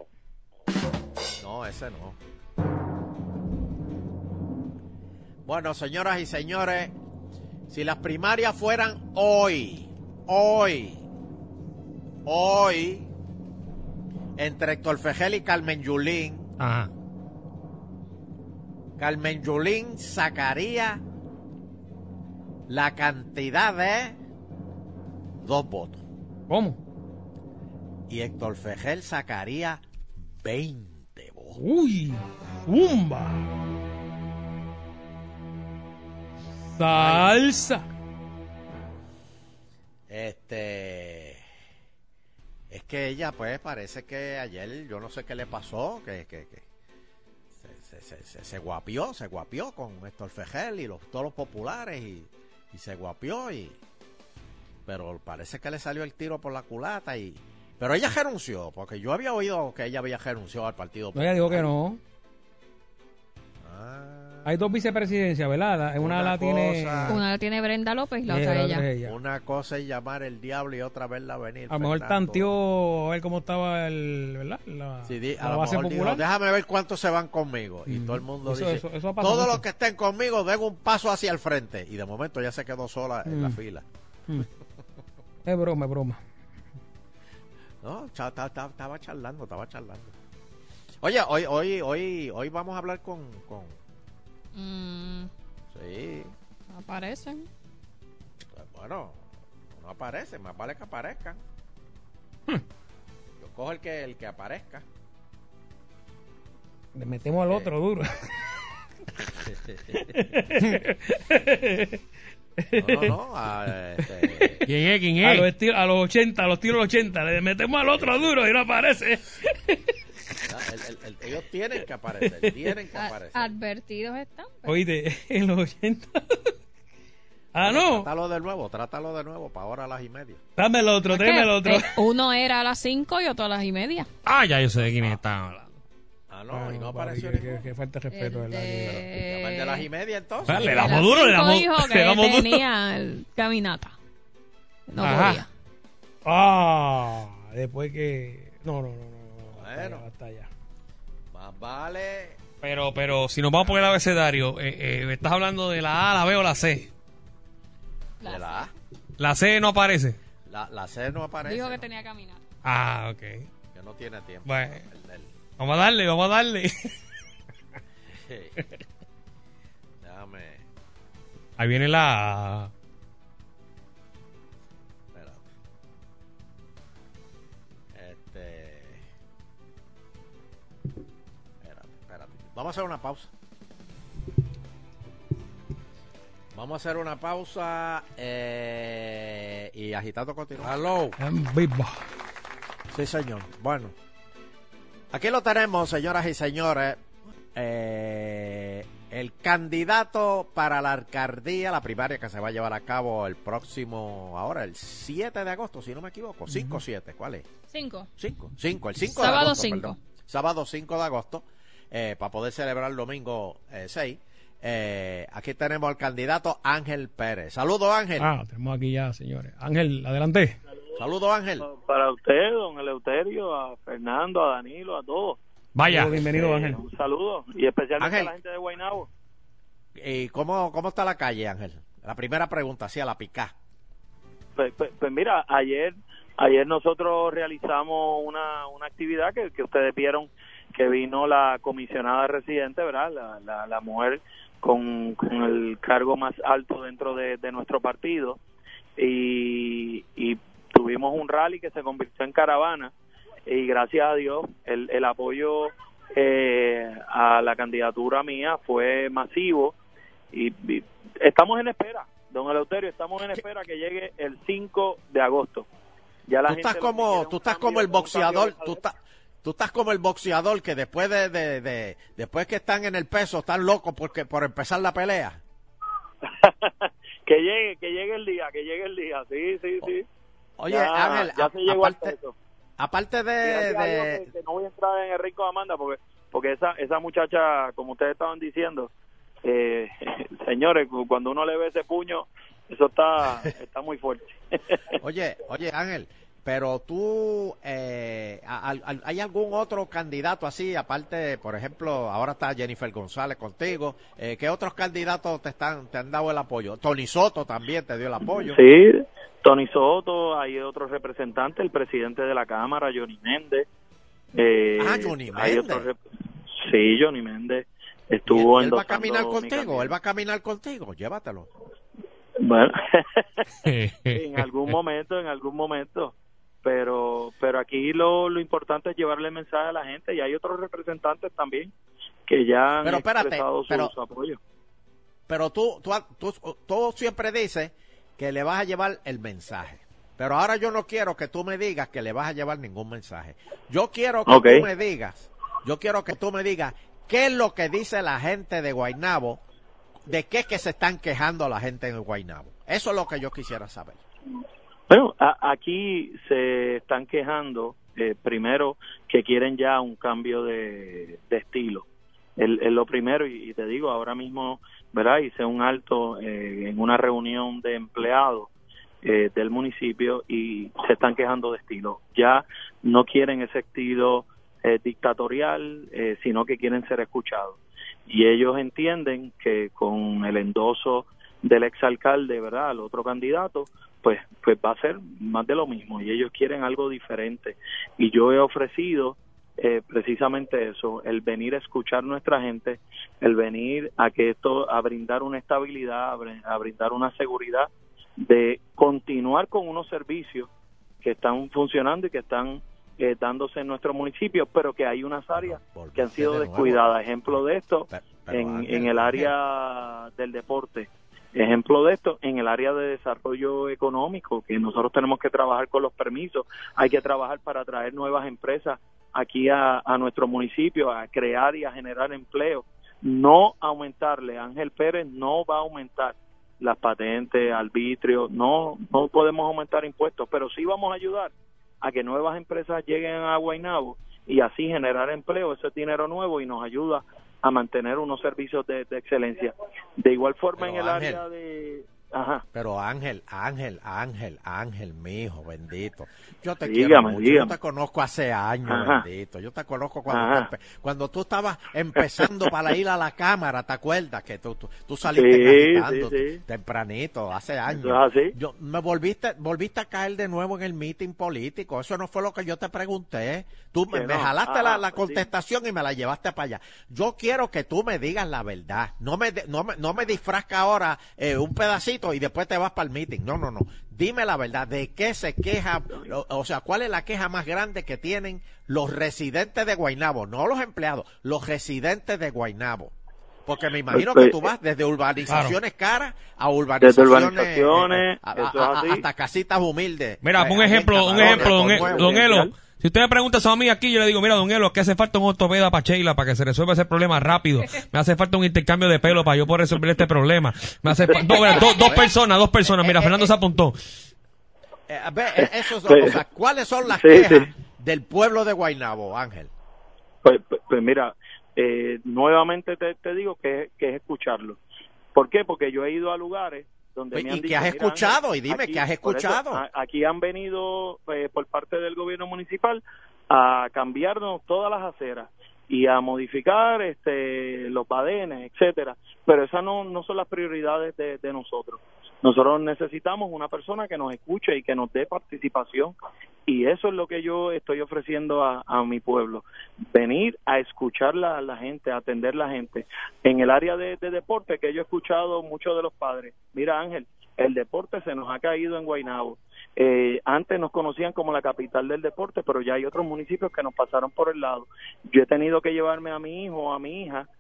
No, ese no. Bueno, señoras y señores, si las primarias fueran hoy, hoy, hoy, entre Héctor Fejel y Carmen Yulín, Ajá. Carmen Yulín sacaría la cantidad de dos votos. ¿Cómo? y Héctor Fejel sacaría 20 votos. ¡Uy! ¡Bumba! ¡Salsa! Este. Es que ella, pues, parece que ayer, yo no sé qué le pasó, que. que- que se, se- se- se- se guapió, se guapió con Héctor Fejel y los, todos los populares y, y se guapió y. Pero parece que le salió el tiro por la culata y. Pero ella renunció, porque yo había oído que ella había renunciado al partido. No, ella dijo que no. Ah, Hay dos vicepresidencias, ¿verdad? La- Una, Una la tiene... cosa- Una la tiene Brenda López y la Sí, otra la ella. otra es Ah. ella. Una cosa es llamar el diablo y otra verla venir. A lo mejor Fernando. tanteó a ver cómo estaba el, ¿verdad? La, Sí, di- a la lo base mejor dijo, popular. déjame ver cuántos se van conmigo. Y Mm. todo el mundo Eso- dice, eso- eso ha pasado todos mucho. los que estén conmigo den un paso hacia el frente. Y de momento ya se quedó sola en la Mm. fila. Es broma, es broma. No, cha- ta- ta- estaba charlando, estaba charlando. Oye, hoy, hoy, hoy, hoy vamos a hablar con, con... Mm, Sí, aparecen. pues bueno, no aparecen, más vale que aparezcan. Hmm. Yo cojo el que, el que aparezca. Le metemos al otro duro. No, no, no. a- este, ¿Quién es? ¿Quién A, los es? esti- a los 80, a los tiros 80. Le metemos al otro duro y no aparece. el- el- el- ellos tienen que aparecer, tienen que A- aparecer. Ah, advertidos están. pero- Ah, Oíste, en los 80. ah, no. Trátalo de nuevo, trátalo de nuevo, para ahora a las y media. Dame el otro, dame el otro. Eh, uno era a las 5 y otro a las y media. Ah, ya yo sé de quién está hablando. Ah, no, y no papi, apareció que, ninguno. que- que falta de respeto, El ¿verdad? de- Llama el de las y media entonces. Dale, le A damos las duro, le cinco damos, dijo que le damos duro. tenía el caminata. No Ajá. podía. Ah, después que. No, no, no, no. no, hasta Bueno. allá, hasta allá. Más vale. Pero, pero, si nos vamos por el abecedario, eh, eh, me estás hablando de la A, la B o la C. La de la A. La C no aparece. La, la C no aparece. Dijo que ¿no? tenía caminata. Ah, ok. Que no tiene tiempo. Bueno. El- el- Vamos a darle, vamos a darle. Déjame. Ahí viene la A. Espérate. Este. Espérate, espérate. Vamos a hacer una pausa. Vamos a hacer una pausa eh, y agitando continúa. Hello. En vivo. Sí, señor. Bueno, aquí lo tenemos, señoras y señores. Eh, el candidato para la alcaldía, la primaria que se va a llevar a cabo el próximo, ahora, el 7 de agosto, si no me equivoco. 5-7, ¿cuál es? 5. 5, 5, el 5 de Sábado agosto. cinco. perdón. Sábado 5 de agosto, eh, para poder celebrar el domingo 6. aquí tenemos al candidato Ángel Pérez. Saludos, Ángel. Ah, tenemos aquí ya, señores. Ángel, adelante. Saludos, Ángel. Para usted, don Eleuterio, a Fernando, a Danilo, a todos. Vaya. Eh, Un saludo y especialmente a la gente de Guaynabo. Eh, ¿Y cómo, cómo está la calle, Ángel? La primera pregunta, sí, a la pica. Pues, pues- pues mira, ayer ayer nosotros realizamos una, una actividad que, que ustedes vieron que vino la comisionada residente, ¿verdad? La, la, la mujer con, con el cargo más alto dentro de, de nuestro partido y, y tuvimos un rally que se convirtió en caravana y gracias a Dios el, el apoyo eh, a la candidatura mía fue masivo y, y estamos en espera, don Eleuterio, estamos en espera que llegue el 5 de agosto. Ya la Tú estás gente lo que como, quiere tú es un estás como cambio- el un cambio boxeador, de tú estás, tú estás como el boxeador que después de, de- de- después que están en el peso están locos porque por empezar la pelea. Que llegue, que llegue el día, que llegue el día, sí, sí, sí. Oye, Ya- Ángel, ya a- se llegó al aparte- peso. Aparte de, Y gracias a de- Dios que- que no voy a entrar en el rico de Amanda porque porque esa esa muchacha como ustedes estaban diciendo eh, señores cu- cuando uno le ve ese puño eso está está muy fuerte oye, oye, Ángel, pero tú, eh, a- a- ¿hay algún otro candidato así aparte, por ejemplo, ahora está Jennifer González contigo? eh, ¿Qué otros candidatos te están, te han dado el apoyo? Tony Soto también te dio el apoyo. sí Tony Soto hay otro representante el presidente de la cámara Johnny Méndez eh, Ah, Johnny hay Méndez. otro rep- sí Johnny Méndez estuvo ¿Y él va a endosando caminar mi contigo, candidatura. él va a caminar contigo, llévatelo. Bueno, en algún momento, en algún momento. Pero, pero aquí lo, lo importante es llevarle el mensaje a la gente y hay otros representantes también que ya han Pero espérate, expresado su, pero- su apoyo. Pero tú, tú, tú, tú siempre dices que le vas a llevar el mensaje. Pero ahora yo no quiero que tú me digas que le vas a llevar ningún mensaje. Yo quiero que Ok. tú me digas, yo quiero que tú me digas qué es lo que dice la gente de Guaynabo, de qué es que se están quejando la gente en Guaynabo. Eso es lo que yo quisiera saber. Bueno, a- aquí se están quejando, eh, primero, que quieren ya un cambio de, de estilo. Es es lo primero, y, y te digo, ahora mismo, ¿verdad? Hice un alto eh, en una reunión de empleados eh, del municipio y se están quejando de estilo. Ya no quieren ese estilo eh, dictatorial, eh, sino que quieren ser escuchados. Y ellos entienden que con el endoso del exalcalde, ¿verdad?, al otro candidato, pues, pues va a ser más de lo mismo y ellos quieren algo diferente. Y yo he ofrecido eh, precisamente eso, el venir a escuchar nuestra gente, el venir a que esto, a brindar una estabilidad, a br- a brindar una seguridad de continuar con unos servicios que están funcionando y que están eh, dándose en nuestro municipio, pero que hay unas áreas que han sido de nuevo. descuidadas. Ejemplo de esto, pero, en, Ángel, en el área del deporte. Ejemplo de esto, en el área de desarrollo económico, que nosotros tenemos que trabajar con los permisos, hay que trabajar para atraer nuevas empresas aquí a, a nuestro municipio, a crear y a generar empleo. No aumentarle, Ángel Pérez no va a aumentar las patentes, arbitrio, no, no podemos aumentar impuestos, pero sí vamos a ayudar a que nuevas empresas lleguen a Guaynabo y así generar empleo, ese es dinero nuevo y nos ayuda a mantener unos servicios de, de excelencia. De igual forma en el Ángel. área de... Ajá. Pero Ángel, Ángel, Ángel, Ángel, mi hijo, bendito. Yo te quiero Dígame, mucho. dígame. Yo te conozco hace años, Ajá. bendito. Yo te conozco cuando, Ajá. tú empe- cuando tú estabas empezando para ir a la cámara, ¿te acuerdas? Que tú, tú, tú saliste Sí, agitando sí, sí. tempranito, hace años. Eso es así. Yo, me volviste, volviste a caer de nuevo en el meeting político. Eso no fue lo que yo te pregunté. ¿eh? Tú me, Que me no. jalaste Ah, la, la pues sí. contestación y me la llevaste para allá. Yo quiero que tú me digas la verdad. No me, de- no me, no me disfrazca ahora eh, un pedacito y después te vas para el meeting. No, no, no. Dime la verdad. ¿De qué se queja? O, o sea, ¿cuál es la queja más grande que tienen los residentes de Guainabo? No los empleados, los residentes de Guainabo. Porque me imagino que Pues, tú vas desde urbanizaciones caras a Desde urbanizaciones, urbanizaciones, eh, a- eso es a- a- así. hasta casitas humildes. Mira, Eh, pon un ejemplo, un camarones, ejemplo, don, con E- huevos. don Elo. Si usted me pregunta eso a mí aquí, yo le digo, mira, don Elo, que hace falta un ortopeda para Sheila para que se resuelva ese problema rápido. Me hace falta un intercambio de pelo para yo poder resolver este problema. Me hace falta, no, mira, do- dos personas, dos personas. Mira, Fernando se apuntó. Eh, ve, eh, eso son, o sea, ¿cuáles son las Sí, quejas del pueblo de Guainabo, Ángel? Pues, pues- pues mira, eh, nuevamente te, te digo que, que es escucharlo. ¿Por qué? Porque yo he ido a lugares donde Pues, me ¿y han qué dicho, has "Mira, escuchado? Ángel, Y dime, aquí- ¿qué has por eso, escuchado? a- aquí han venido eh, por parte del gobierno municipal a cambiarnos todas las aceras y a modificar este los badenes, etcétera, pero esas no, no son las prioridades de, de nosotros. Nosotros necesitamos una persona que nos escuche y que nos dé participación y eso es lo que yo estoy ofreciendo a, a mi pueblo, venir a escuchar la, la gente, a atender la gente. En el área de, de deporte que yo he escuchado muchos de los padres, mira Ángel, el deporte se nos ha caído en Guaynabo. Eh, antes nos conocían como la capital del deporte, pero ya hay otros municipios que nos pasaron por el lado. Yo he tenido que llevarme a mi hijo o a mi hija